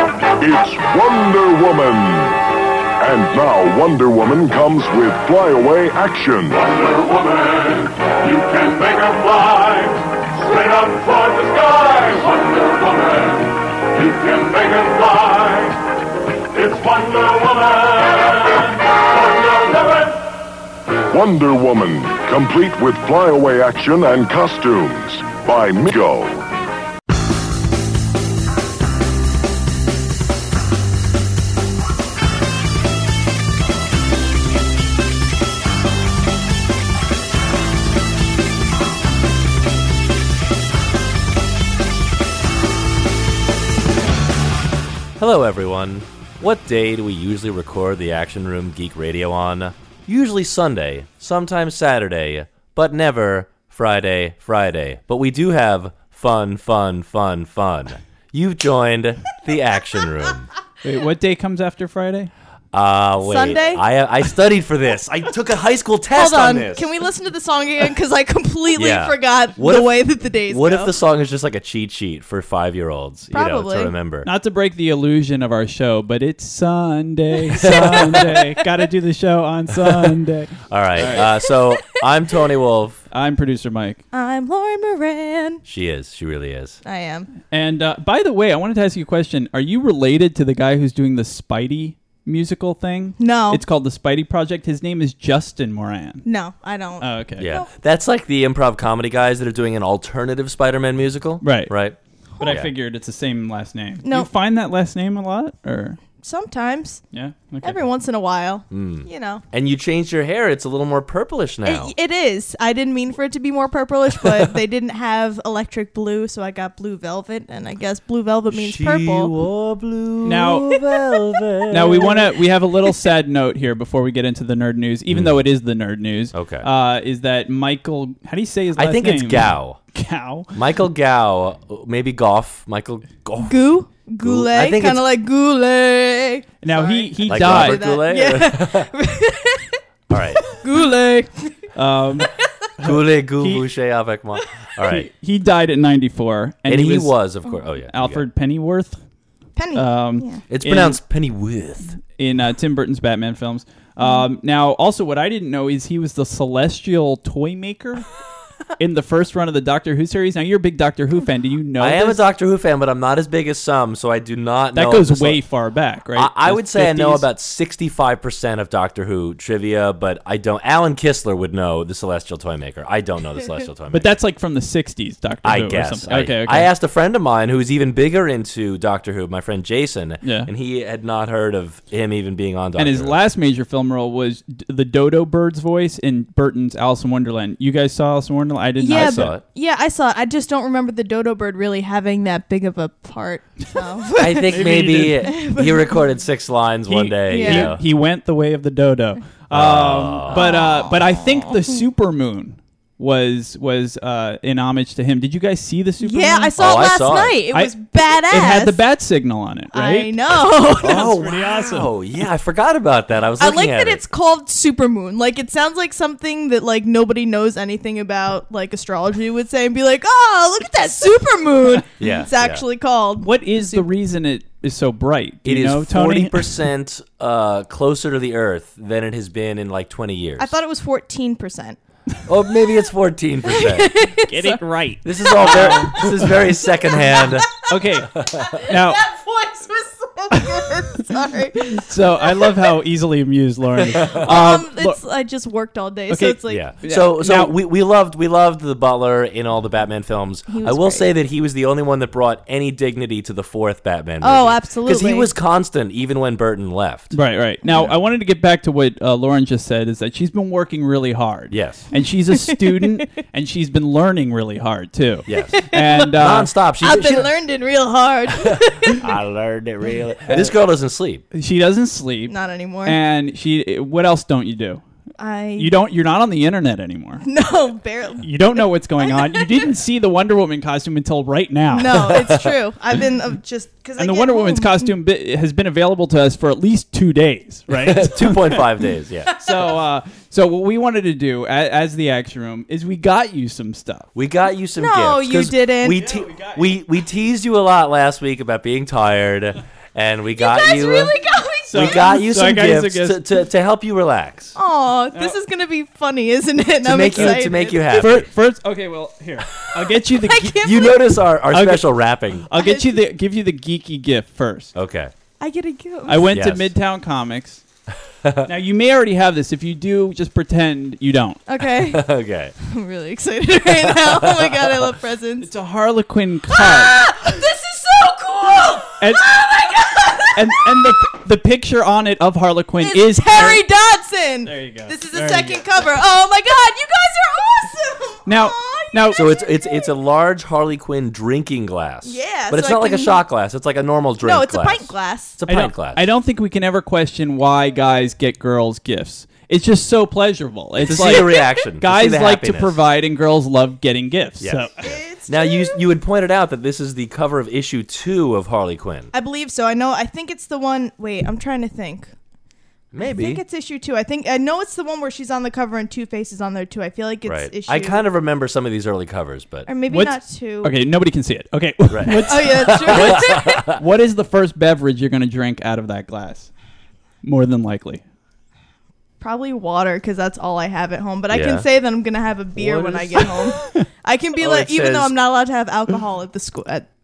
it's Wonder Woman. And now Wonder Woman comes with flyaway action. Wonder Woman, you can make her fly straight up toward the sky. Wonder Woman, you can make her fly. It's Wonder Woman, Wonder Woman. Wonder Woman, complete with flyaway action and costumes by Miko. Hello, everyone. What day do we usually record the Action Room Geek Radio on? Usually Sunday, sometimes Saturday, but never Friday, Friday. But we do have fun, fun, fun, fun. You've joined the Action Room. Wait, what day comes after Friday? Uh, wait, Sunday? I, I studied for this. I took a high school test Hold on. this. Can we listen to the song again? Because I completely Yeah. forgot What the if- way that the days What go. if the song is just like a cheat sheet for five year olds? You know, Probably. to remember. Not to break the illusion of our show, but it's Sunday, Sunday. Got to do the show on Sunday. All right. Uh, so I'm Tony Wolf. I'm producer Mike. I'm Lauren Moran. She is. She really is. I am. And uh, by the way, I wanted to ask you a question. Are you related to the guy who's doing the Spidey musical thing? No. It's called the Spidey Project. His name is Justin Moran. No, I don't. Uh, Oh, okay. Yeah. That's like the improv comedy guys that are doing an alternative Spider Man musical. Right. Right. But Yeah. I figured it's the same last name. No. You find that last name a lot, or Sometimes, yeah? Okay. every once in a while, Hmm. you know. And you changed your hair. It's a little more purplish now. It, it is. I didn't mean for it to be more purplish, but they didn't have electric blue, so I got blue velvet, and I guess blue velvet means purple. wore blue Now- velvet. Now we want to. We have a little sad note here before we get into the nerd news, even though it is the nerd news. Hmm. Okay. Uh, is that Michael? How do you say his last I think it's name? Gao. Gao. Michael Gao. Maybe Goff. Michael Goff. Goo? I Goulet? think it's- Kind of like goulet. Now he he Like died. Robert Goulet? Yeah. All right. goulet. Um, Goulet, Gou, Boucher, avec moi. All right. he died at 94, and, And he was, was, of course. Oh, yeah. Alfred Pennyworth. Penny. Um, Yeah. It's in- pronounced Pennyworth. in uh, Tim Burton's Batman films. Um, now, also, what I didn't know is he was the celestial toy maker in the first run of the Doctor Who series. Now, you're a big Doctor Who fan. Do you know? I am a this? Doctor Who fan, but I'm not as big as some, so I do not That know. goes this- way far back, right? I, I The would say I know 50s? about 65% of Doctor Who trivia, but I don't. Alan Kistler would know the Celestial Toymaker. I don't know the Celestial Toymaker. But that's like from the '60s, Doctor I Who. Or guess. something. I, okay, okay. I asked a friend of mine who's even bigger into Doctor Who, my friend Jason, Yeah. and he had not heard of him even being on Doctor and his Who. last major film role was d- the Dodo Bird's voice in Burton's Alice in Wonderland. You guys saw Alice in Wonderland? I did yeah, not. saw but- it. Yeah, I saw it. I just don't remember the dodo bird really having that big of a part. So. I think Maybe he maybe, he recorded six lines one day. He, you Yeah. know. he went the way of the dodo. Um, Oh. But uh, but I think the super moon was was uh, in homage to him. Did you guys see the super yeah, moon? I saw Oh, it I last saw it. night. It I- was badass. It had the bat signal on it, right? I know. oh, wow. Yeah, I forgot about that. I was I looking like at that it's called Supermoon. Like it sounds like something that like nobody knows anything about like astrology would say and be like, "Oh, look at that supermoon." Yeah, It's yeah. actually called. What is the reason it is so bright? Do It you is know, Tony? forty percent uh, closer to the Earth than it has been in like twenty years. I thought it was 14%. oh, maybe it's fourteen percent. Get it right. This is all very. this is very secondhand. Okay. Now, That voice was so good. Sorry. so I love how easily amused Lauren is. Um, it's, I just worked all day, so Okay, it's like yeah. So so Now- we, we loved we loved the Butler in all the Batman films. was I will great. say that he was the only one that brought any dignity to the fourth Batman. Movie, Oh, Because he absolutely. was constant even when Burton left. Right, right. Now, I wanted to get back to what uh, Lauren just said is that she's been working really hard. Yes. And she's a student and she's been learning really hard, too. Yes. And uh, Nonstop. She, I've she, been learning real hard. I learned it really. This girl doesn't sleep. she doesn't sleep. Not anymore. And she, what else don't you do? I You don't. You're not on the internet anymore. no barely. You don't know what's going on. You didn't see the Wonder Woman costume until right now. No, it's true. I've been uh, just hmm. because And the Wonder Woman's costume bi- has been available to us for at least two days, right? 2.5 days, yeah. so, uh, so what we wanted to do as, as the action room is we got you some stuff. We got you some gifts. No, you 'cause didn't. We, Yeah, te- we got you. we we teased you a lot last week about being tired, and we got That's you. really going. So- we got you So I some got you some gifts, gifts. to, to, to help you relax, Uh, Oh, this is gonna be funny, isn't it? And to I'm make excited. you to make you happy. First, first, okay, well, here I'll get you the. I ge- can't you believe notice our, our Okay. special wrapping. I'll get you the give you the geeky gift first. Okay. I get a gift. I went Yes. to Midtown Comics. now you may already have this. If you do, just pretend you don't. okay, Okay. I'm really excited right now. Oh my god, I love presents. It's a Harlequin card, this is so cool. Oh and, and and the the picture on it of Harlequin It's is Harry Dodson. There you go. This is the There you second cover. Oh my god, you guys are awesome. Now- Aw, you now- guys So it's are it's great. it's a large Harley Quinn drinking glass. Yeah, But it's so I not like a can- shot glass. It's like a normal drink. no, it's glass. a pint glass. It's a I pint don't, glass. I don't think we can ever question why guys get girls gifts. It's just so pleasurable. It's to like see the reaction. to see guys the like to happiness. provide, and girls love getting gifts. Yes. So. It's Now you true. you had pointed out that this is the cover of issue two of Harley Quinn. I believe so. I know. I think it's the one. Wait, I'm trying to think. I Maybe. think it's issue two. I think I know it's the one where she's on the cover and Two Faces on there too. I feel like it's right. issue. I kind of remember some of these early covers, but or maybe What's- not two. Okay, nobody can see it. Okay, Right. what's, Oh yeah, that's true. what is the first beverage you're going to drink out of that glass? More than likely, Probably water because that's all I have at home. But I Yeah. can say that I'm gonna have a beer What when I is- get home. I can be Oh, like, it even though says- I'm not allowed to have alcohol at the school at